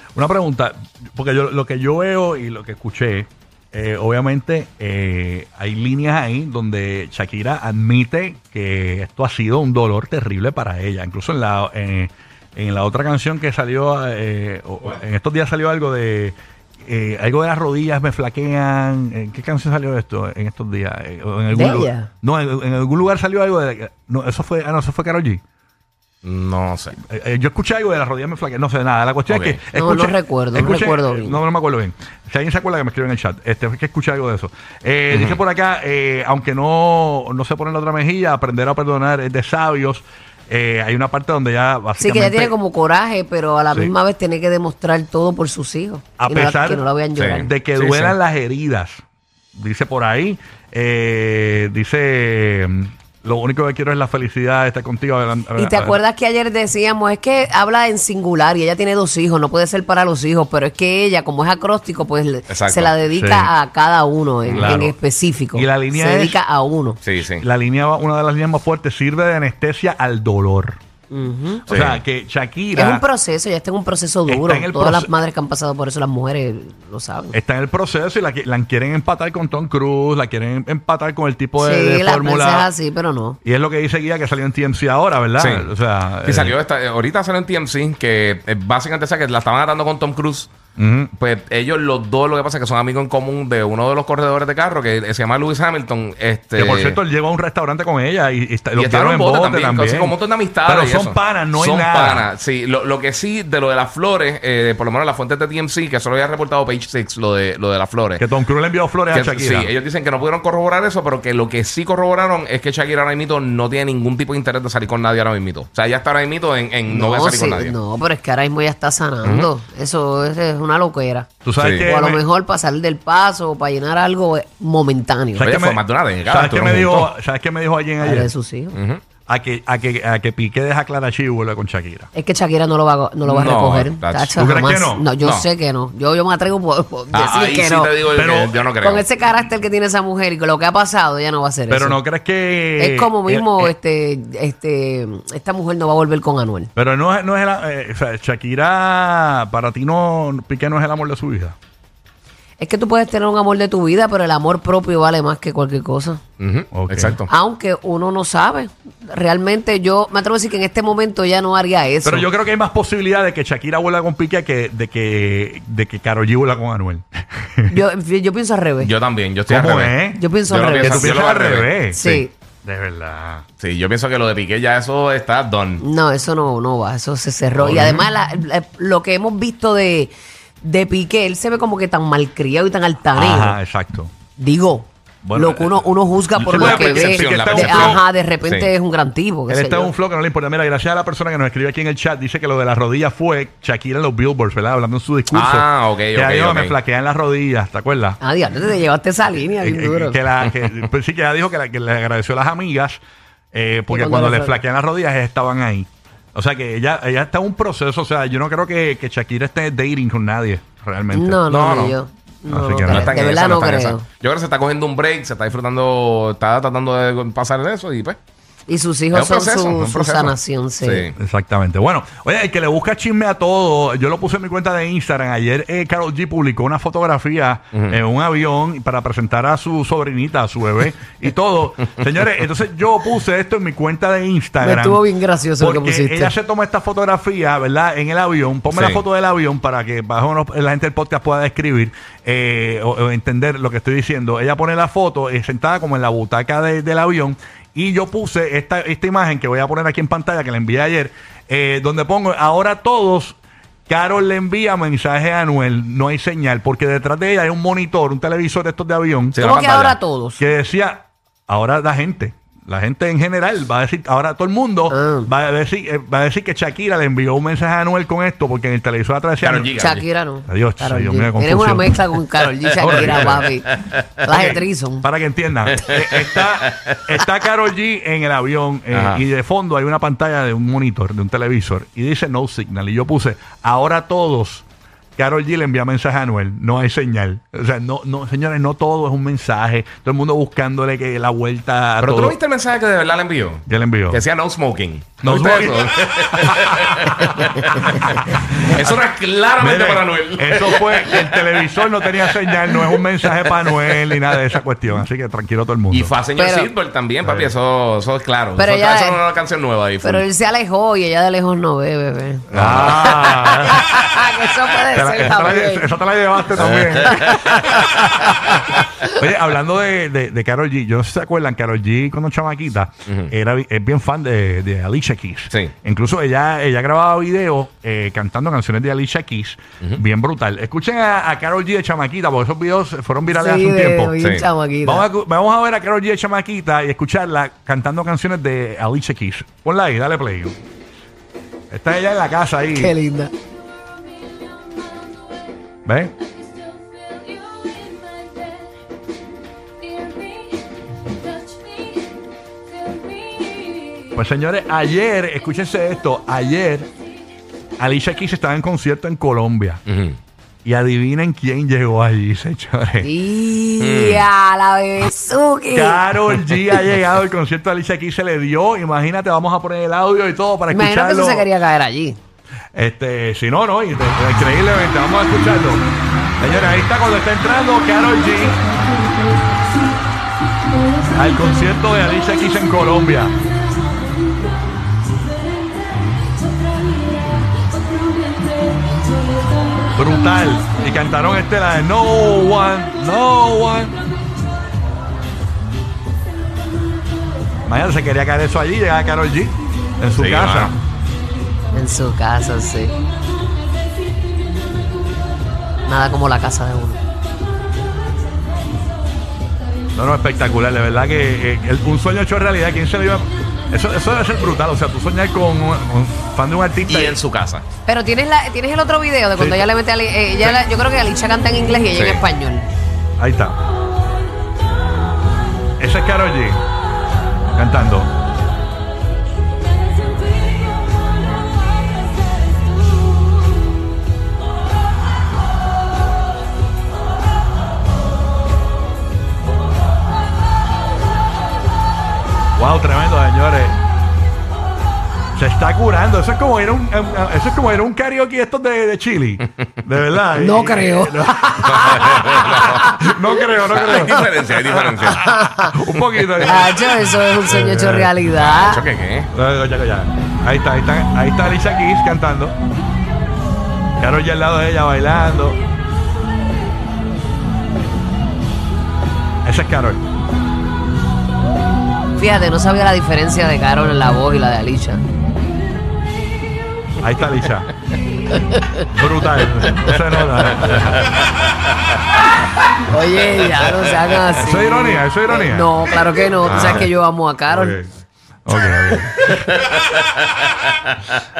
Una pregunta, porque yo, lo que yo veo y lo que escuché, eh, obviamente eh, hay líneas ahí donde Shakira admite que esto ha sido un dolor terrible para ella. Incluso en la, eh, en la otra canción que salió, eh, o- o en estos días salió algo de... eh, algo de las rodillas me flaquean. ¿En qué canción salió esto en estos días? Eh, o en algún ¿De lu- ella? No, en, en algún lugar salió algo de... No, eso fue, ah, no, eso fue Karol G. No sé. Eh, eh, yo escuché algo de las rodillas me flaquean, no sé nada. La cuestión Ok. es que. No, no escuché- eh, recuerdo, no recuerdo bien. No, no me acuerdo bien. Si alguien se acuerda que me escribe en el chat, este, es que escuché algo de eso. Eh, Dice por acá, eh, aunque no, no se pone en la otra mejilla, aprender a perdonar es de sabios. Eh, hay una parte donde ya Sí, básicamente. que ella tiene como coraje, pero a la Sí. misma vez tiene que demostrar todo por sus hijos. a Y no la- pesar que no la vean Sí. llorar. de que Sí, duelan sí. las heridas. Dice por ahí, eh, dice mm, Lo único que quiero es la felicidad de estar contigo. Adelan- Y te adelan- acuerdas que ayer decíamos, es que habla en singular y ella tiene dos hijos, no puede ser para los hijos, pero es que ella, como es acróstico, pues le- Exacto, se la dedica sí. a cada uno en, Claro. en específico. Y la línea se es- dedica a uno. Sí, sí. La línea, una de las líneas más fuertes sirve de anestesia al dolor. O Sí. sea, que Es Shakira un proceso, ya está en un proceso Está duro. en el Todas las proce- madres que han pasado por eso, las mujeres lo saben. está en el proceso y la, qui- la quieren empatar con Tom Cruise, la quieren empatar con el tipo de, sí, pues de las veces fórmula. así, pero no. Y es lo que dice Guía que salió en TMC ahora, ¿verdad? Sí. O sea, Sí, eh, salió esta, eh, ahorita salió en TMC que eh, básicamente o sea, que la estaban atando con Tom Cruise. Pues ellos los dos lo que pasa es que son amigos en común de uno de los corredores de carro que eh, se llama Lewis Hamilton. Este, Que por cierto, él llegó a un restaurante con ella y, y está- y lo estaban vieron en bote también. así como un montón de amistades. Pero y son eso. panas, no hay Son nada. panas, sí. Lo, lo que sí, de lo de las flores, eh, por lo menos las fuentes de TMC, que solo había reportado Page Six, lo de, lo de las flores. Que Tom Cruise le envió flores Que- a Shakira. sí, ellos dicen que no pudieron corroborar eso, pero que lo que sí corroboraron es que Shakira ahora mismo no tiene ningún tipo de interés de salir con nadie ahora mismo. O sea, ya está ahora mismo en, en no, voy a salir con sí, nadie. no, pero es que ahora mismo ya está sanando. Eso es, es una loquera. Tú sabes Sí. que O a lo me- mejor pasar del paso o para llenar algo eh, momentáneo. ¿Sabes Oye, qué fue más de una década, ¿Sabes qué me estuvieron dijo? ¿Sabes qué me dijo alguien Padre de ayer? sus hijos. Ujú. A que a que a que Piqué deja a Clara Chi y vuelve con Shakira. Es que Shakira no lo va, a- no lo va a No, recoger. tacho. tacho, ¿Tú crees jamás. que no? yo No. sé que no. Yo, yo me atrevo por, por Ah, decir ahí que sí no. te digo yo Pero- que yo no creo. Con ese carácter que tiene esa mujer y con lo que ha pasado, ella no va a hacer Pero eso. no crees que es como mismo eh, eh, este, este, esta mujer no va a volver con Anuel. pero no es, no es la, eh, o sea, Shakira para ti no Piqué no es el amor de su vida. Es que tú puedes tener un amor de tu vida, pero el amor propio vale más que cualquier cosa. Ujú, Ok. Exacto. Aunque uno no sabe. Realmente yo me atrevo a decir que en este momento ya no haría eso. Pero yo creo que hay más posibilidad de que Shakira vuelva con Piqué que de que de que Karol G vuelva con Anuel. yo, yo pienso al revés. Yo también, yo estoy al ¿Cómo revés. es? Yo pienso Yo al no revés. que tú pienso- yo piensas lo al veo al revés. revés. Sí. De verdad. Sí, yo pienso que lo de Piqué ya eso está done. No, eso no, no va, eso se cerró. Y además la- la- lo que hemos visto de, de Piqué, él se ve como que tan malcriado y tan altanero. Ajá, exacto. Digo, Bueno, lo que uno, uno juzga por sí, lo bueno, que pero ve. Piqué está de- un flow. ajá, de repente Sí. es un gran tipo. qué Él sé está yo. en un flow que no le importa. Mira, gracias a la persona que nos escribió aquí en el chat, dice que lo de las rodillas fue Shakira en los billboards, ¿verdad? Hablando en su discurso. Ah, ok, Que ok, ahí, oh, ok. me flaquean las rodillas, ¿te acuerdas? Ah, diablo, te llevaste esa línea Eh, bien eh, duro. que la, que- pues sí, que ella dijo que, la- que le agradeció a las amigas eh, porque cuando cuando le le fla- flaquean las rodillas ellas estaban ahí. O sea que ella, ella está en un proceso. O sea, yo no creo que, que Shakira esté dating con nadie, realmente. No, no, No, no, no. yo. No, Así no que no creo. está en de esa, verdad no está en creo. esa. Yo creo que se está cogiendo un break, se está disfrutando, está tratando de pasar en eso y pues. Y sus hijos Es un son proceso, es un su, su proceso. sanación, sí. Sí. Exactamente. Bueno, oye, el que le busca chisme a todo, yo lo puse en mi cuenta de Instagram. Ayer eh, Carol G publicó una fotografía en un avión para presentar a su sobrinita, a su bebé y todo. Señores, entonces yo puse esto en mi cuenta de Instagram. Me estuvo bien gracioso lo que porque pusiste. Ella se tomó esta fotografía, ¿verdad? En el avión. Ponme Sí. la foto del avión para que más o menos la gente del podcast pueda describir eh, o, o entender lo que estoy diciendo. Ella pone la foto eh, sentada como en la butaca de- del avión. Y yo puse esta, esta imagen que voy a poner aquí en pantalla, que la envié ayer, eh, donde pongo ahora todos. Carol le envía mensaje a Anuel, no hay señal, porque detrás de ella hay un monitor, un televisor de estos de avión, Sí, la ¿Cómo que pantalla. ahora todos? que decía, ahora la gente, la gente en general va a decir, ahora todo el mundo Ah. va a decir, eh, va a decir que Shakira le envió un mensaje a Anuel con esto, porque en el televisor atrás decía, Karol G. Shakira no. Adiós, Karol Dios G. mío, qué Tenemos una confusión. mezcla con Carol G. Shakira, papi. Las de Trison. Para que entiendan, eh, está, está Carol G en el avión eh, Ajá. y de fondo hay una pantalla de un monitor, de un televisor, y dice no signal. Y yo puse, ahora todos, Carol G le envía mensaje a Anuel, no hay señal. O sea, no, no, señores, no todo es un mensaje. Todo el mundo buscándole que la vuelta a Pero tú todo. no viste el mensaje que de verdad le envió. ¿Qué le envió? Que decía no smoking. No ¿Viste smoking. eso? eso era claramente Mire, para Noel. Eso fue que el televisor no tenía señal, no es un mensaje para Noel ni nada de esa cuestión. Así que tranquilo todo el mundo. Y fue a señor Pero- Silver también, papi. Eso, eso es claro. Pero eso, ya- eso no era una canción nueva ahí. Pero él se alejó y ella de lejos no ve, bebé. Ah, que eso puede te la- ser esa, te la, también. esa te la llevaste también. Este. Oye, hablando de, de, de Karol G, yo no sé si se acuerdan, Carol G cuando chamaquita era, bi- es bien fan de, de Alicia Keys. Sí. Incluso ella, ella grababa videos eh, cantando canciones de Alicia Keys, bien brutal. Escuchen a, Carol G de chamaquita, porque esos videos fueron virales Sí, hace un de- tiempo. bien Sí. chamaquita. Vamos a, cu- vamos a ver a Carol G de Chamaquita y escucharla cantando canciones de Alicia Keys. Ponla ahí, dale play. Está ella en la casa ahí. Qué linda. ¿Ves? Touch me, feel me, Pues señores, ayer, escúchense esto, ayer Alicia Keys estaba en concierto en Colombia. Ujú. Y adivinen quién llegó allí, señores. Y Hmm. a la bebezuki. Carol G ha llegado, el concierto de Alicia Keys se le dio. Imagínate, vamos a poner el audio y todo para Imagino que escucharlo. eso se quería caer allí. Este, si no, no, y- increíblemente, vamos a escucharlo. Señores, ahí está cuando está entrando Carol G. Al concierto de Alicia Keys en Colombia. Brutal. Y cantaron este la de No One, No One. Mañana se quería caer eso allí, llegaba Carol G en su Sí, casa. mano. En su casa, sí. Nada como la casa de uno. No, no, espectacular, de verdad que eh, el- un sueño hecho realidad, ¿quién se lo iba? Eso, eso debe ser brutal, o sea, tú soñar con un, un fan de un artista Y en su casa. Pero tienes la, tienes el otro video de cuando Sí. ella le mete a Ali- eh, ella la- yo creo que Alicia canta en inglés y ella Sí. en español. Ahí está. Esa es Karol G cantando. Wow, tremendo, señores. Se está curando. Eso es como ir a un, a- a- eso es como ir a un karaoke estos de, de Chile. De verdad. No creo. No, no creo, no Hay creo. diferencia, hay diferencia. Un poquito. ahí. Cacho, eso es un sueño Eh, hecho realidad. ¿Qué, qué? No, no, ya, ya. Ahí está, ahí está, ahí está Alicia Keys cantando. Carol ya al lado de ella bailando. Esa es Carol. Fíjate, no sabía la diferencia de Carol en la voz y la de Alicia. Ahí está Alicia. Brutal. Esa no, no, no. Oye, ya no se hagan así. Eso es ironía, eso es ironía. No, claro que no. Tú Ah. sabes que yo amo a Carol. Ok, ok.